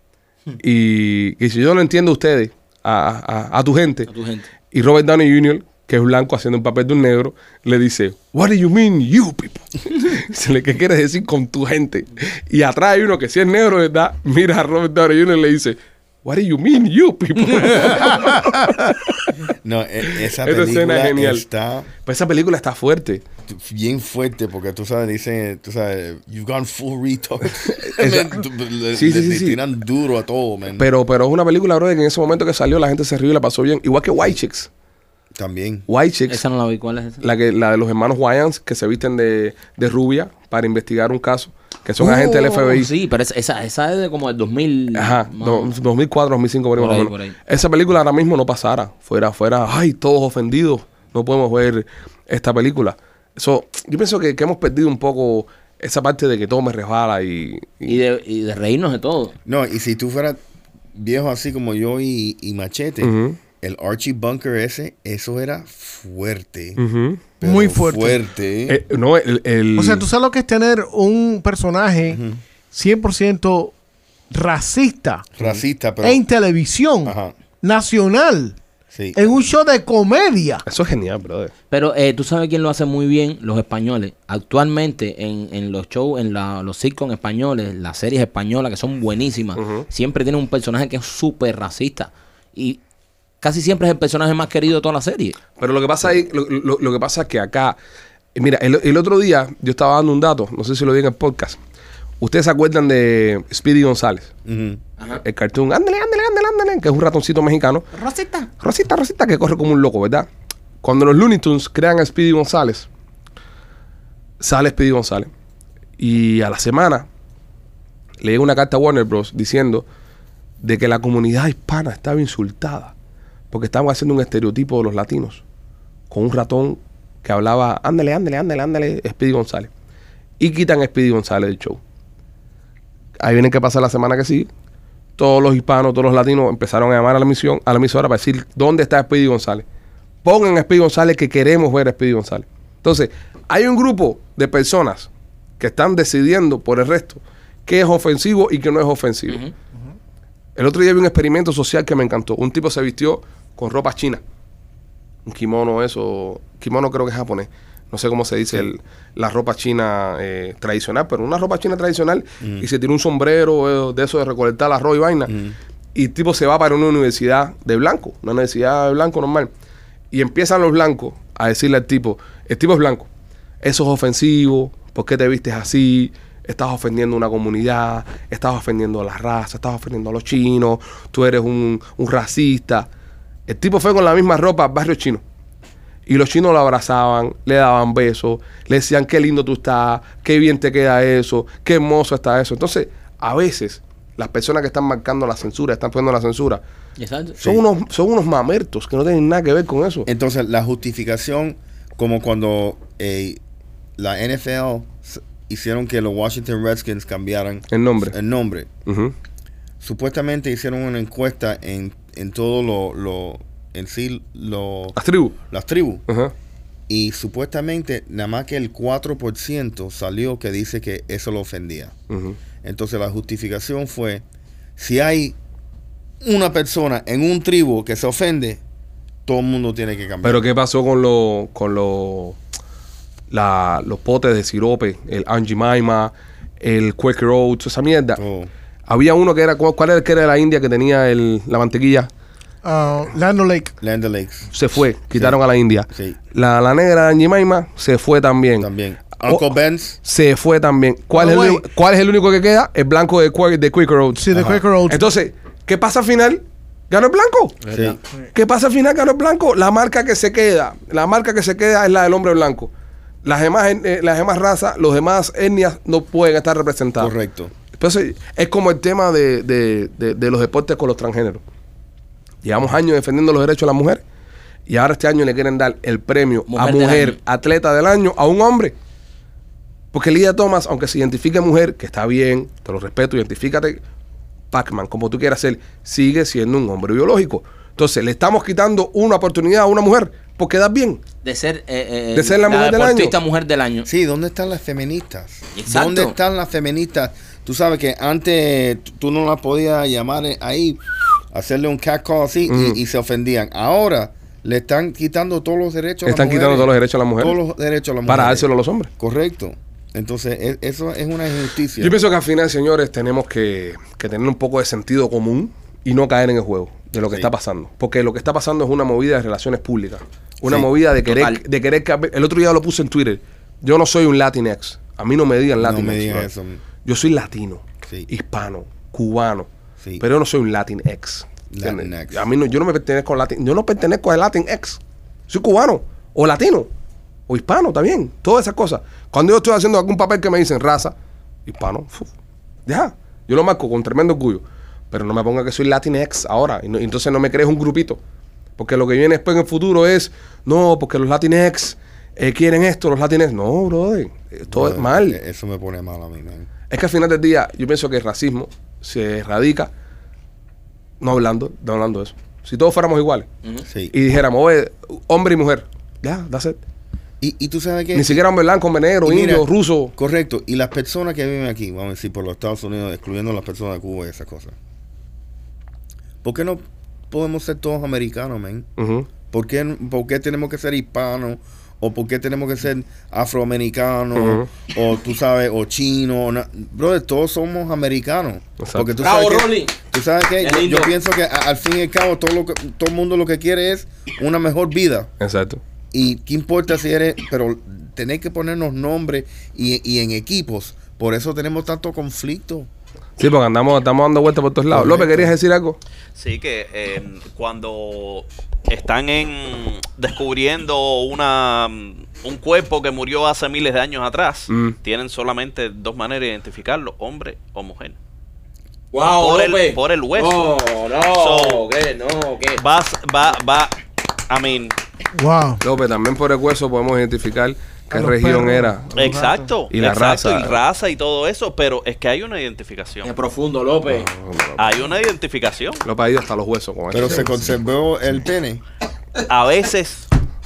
Y, y si yo no entiendo a ustedes, a, a- a tu gente. A tu gente. Y Robert Downey Jr., que es blanco haciendo un papel de un negro, le dice, What do you mean, you people? Se le, ¿Qué quieres decir con tu gente? Y atrás hay uno que si es negro, ¿verdad? Mira a Robert Downey Jr. y le dice, What do you mean, you people? No, e- esa Esa escena es película genial. está pues esa película está fuerte. bien fuerte porque tú sabes, dicen, tú sabes, you've gone full retard. Exacto. le, Sí, sí, sí, sí, sí. tiran duro a todo, man. Pero, pero es una película, bro, que en ese momento que salió la gente se rió y la pasó bien. Igual que White Chicks. También. White Chicks. Esa no la vi. ¿Cuál es esa? La, que, la de los hermanos Wyans que se visten de, de rubia para investigar un caso, que son Oh, agentes del FBI. Sí, pero esa, esa, esa es de como el 2000. Ajá, más do- o menos. 2004, 2005, por ahí, Por más o ahí, menos. por ahí. Esa película ahora mismo no pasara. Fuera, fuera, ay, todos ofendidos. No podemos ver esta película. Eso, yo pienso que, que hemos perdido un poco esa parte de que todo me resbala y... y- Y de, y de reírnos de todo. No, y si tú fueras viejo así como yo y, y Machete, Ujú. el Archie Bunker ese, eso era fuerte. Ujú. pero Muy fuerte. Fuerte. Eh, no, el... el- O sea, tú sabes lo que es tener un personaje 100% racista racista, pero. en televisión Ajá. nacional, Sí. en un show de comedia. Eso es genial, brother. Pero eh, tú sabes quién lo hace muy bien, los españoles. Actualmente en, en los shows, en la- los sitcoms españoles, las series españolas que son buenísimas, siempre tienen un personaje que es súper racista. Y casi siempre es el personaje más querido de toda la serie. Pero lo que pasa ahí, lo, lo- lo que pasa es que acá, mira, el, el otro día yo estaba dando un dato, no sé si lo vi en el podcast. Ustedes se acuerdan de Speedy González, Ujú. el cartoon, ándale, ándale, ándale, ándale, que es un ratoncito mexicano. Rosita. Rosita, Rosita, que corre como un loco, ¿verdad? Cuando los Looney Tunes crean a Speedy González, sale Speedy González. Y a la semana le llega una carta a Warner Bros. diciendo de que la comunidad hispana estaba insultada porque estaban haciendo un estereotipo de los latinos con un ratón que hablaba, ándale, ándale, ándale, ándale, Speedy González. Y quitan a Speedy González del show. Ahí vienen que pasa la semana que sigue todos los hispanos, todos los latinos empezaron a llamar a la misión, a la emisora para decir dónde está Speedy González. Pongan a Speedy González que queremos ver a Speedy González. Entonces, hay un grupo de personas que están decidiendo por el resto qué es ofensivo y qué no es ofensivo. El otro día vi un experimento social que me encantó. Un tipo se vistió con ropa china. Un kimono, eso. Kimono creo que es japonés. No sé cómo se dice el- la ropa china eh, tradicional, pero una ropa china tradicional. Y se tiene un sombrero eh, de eso de recolectar arroz y vaina. Mm. Y el tipo se va para una universidad de blanco, una universidad de blanco normal. Y empiezan los blancos a decirle al tipo: el tipo es blanco. Eso es ofensivo. ¿Por qué te vistes así? Estás ofendiendo a una comunidad, estás ofendiendo a la raza, estás ofendiendo a los chinos, tú eres un, un racista. El tipo fue con la misma ropa al barrio chino. Y los chinos lo abrazaban, le daban besos, le decían qué lindo tú estás, qué bien te queda eso, qué hermoso está eso. Entonces, a veces las personas que están marcando la censura, están poniendo la censura, Exacto. son, unos, son unos mamertos que no tienen nada que ver con eso. Entonces, la justificación, como cuando eh, la NFL s- hicieron que los Washington Redskins cambiaran El nombre. El nombre. Ujú. Supuestamente hicieron una encuesta en, en todo lo, lo- en sí, lo, Las tribus. las tribus. Ajá. Y supuestamente nada más que el 4% salió que dice que eso lo ofendía. Ujú. Entonces la justificación fue, si hay una persona en un tribu que se ofende, todo el mundo tiene que cambiar. Pero ¿qué pasó con los con los la- los potes de sirope? El Angie Maima, el Quaker Oats, esa mierda. Oh. Había uno que era, ¿cuál cuál era el que era de la India que tenía el, la mantequilla? Ah, Lando Lake. Land Lakes. Se fue, quitaron a la India. Sí. La, la negra de Angie Maima se fue también. También. Uncle Oh. Ben's. Se fue también. ¿Cuál, No, es el, Ah, güey. uni- ¿Cuál es el único que queda? El blanco de, Qua- de Quaker Oats. Sí, de Quaker Oats. Entonces, ¿qué pasa al final? ¿Ganó el blanco? Sí. ¿Qué pasa al final, Carlos Blanco? La marca que se queda, la marca que se queda es la del hombre blanco. Las demás, en- eh, las demás razas, los demás etnias no pueden estar representadas. Correcto. Entonces, es como el tema de, de- de- de los deportes con los transgéneros. Llevamos años defendiendo los derechos de la mujer y ahora este año le quieren dar el premio a Mujer del mujer, año. atleta del año, a un hombre. Porque Lidia Thomas, aunque se identifique mujer, que está bien, te lo respeto, identifícate, Pac-Man, como tú quieras ser, sigue siendo un hombre biológico. Entonces, le estamos quitando una oportunidad a una mujer por quedar bien. De ser, eh, eh, De ser la mujer del año. deportista mujer del año. Sí, ¿dónde están las feministas? Exacto. ¿Dónde están las feministas? Tú sabes que antes t- tú no las podías llamar eh, ahí, hacerle un catcall así y- Mm. y, se ofendían. Ahora le están quitando todos los derechos Están quitando todos los derechos a las mujeres. Todos los derechos a las Para mujeres. dárselo a los hombres. Correcto. Entonces, e- eso es una injusticia. Yo pienso que al final, señores, tenemos que, que tener un poco de sentido común y no caer en el juego de lo que Sí. está pasando. Porque lo que está pasando es una movida de relaciones públicas. Una Sí, movida de querer, total. de querer que... El otro día lo puse en Twitter. Yo no soy un Latinx. A mí no me digan no Latinx. me digas bro. eso. Yo soy latino, Sí. hispano, cubano. Sí. Pero yo no soy un Latinx. ¿entiendes? Latinx. A mí no, yo no me pertenezco a Latin, yo no pertenezco a Latinx. Soy cubano o latino o hispano también, todas esas cosas. Cuando yo estoy haciendo algún papel que me dicen raza, hispano, fu, ya, yo lo marco con tremendo orgullo, pero no me ponga que soy Latinx ahora, y no- y entonces no me crees un grupito, porque lo que viene después en el futuro es, no, porque los Latinx eh, quieren esto, los Latinx, no, brother, eh, todo es No, mal. e- Eso me pone mal a mí, man. Es que al final del día, yo pienso que el racismo se erradica no hablando, no hablando de eso. Si todos fuéramos iguales Sí. y dijéramos, oye, hombre y mujer, ya, that's it. Y, y tú sabes que... Ni siquiera hombre blanco, hombre negro, Y mira, indio, ruso. Correcto. Y las personas que viven aquí, vamos a decir, por los Estados Unidos, excluyendo las personas de Cuba y esas cosas. ¿Por qué no podemos ser todos americanos, men? Ujú. ¿Por qué, por qué tenemos que ser hispanos? ¿O por qué tenemos que ser afroamericanos? O tú sabes, o chinos. o na- Brother, todos somos americanos. Exacto. Porque tú Bravo, sabes que- Rolly. Tú sabes que Qué yo, lindo. yo pienso que a- al fin y al cabo todo, lo que, todo el mundo lo que quiere es una mejor vida. Exacto. Y qué importa si eres, pero tenés que ponernos nombres y, y en equipos. Por eso tenemos tanto conflicto. Sí, porque andamos, estamos dando vueltas por todos lados. Correcto. López, ¿querías decir algo? Sí, que eh, cuando están en descubriendo una un cuerpo que murió hace miles de años atrás, Mm. tienen solamente dos maneras de identificarlo, hombre o mujer. Wow, Por el- López. por el hueso. No, no, So- que no, que. Vas, va, va, I mean, Wow. López, también por el hueso podemos identificar qué los región perros. era. exacto, Y la exacto, raza. y raza y todo eso, pero es que hay una identificación. Qué profundo, López. Ah, Hay una identificación. López ha ido hasta los huesos con Pero eso. se conservó el pene. A veces,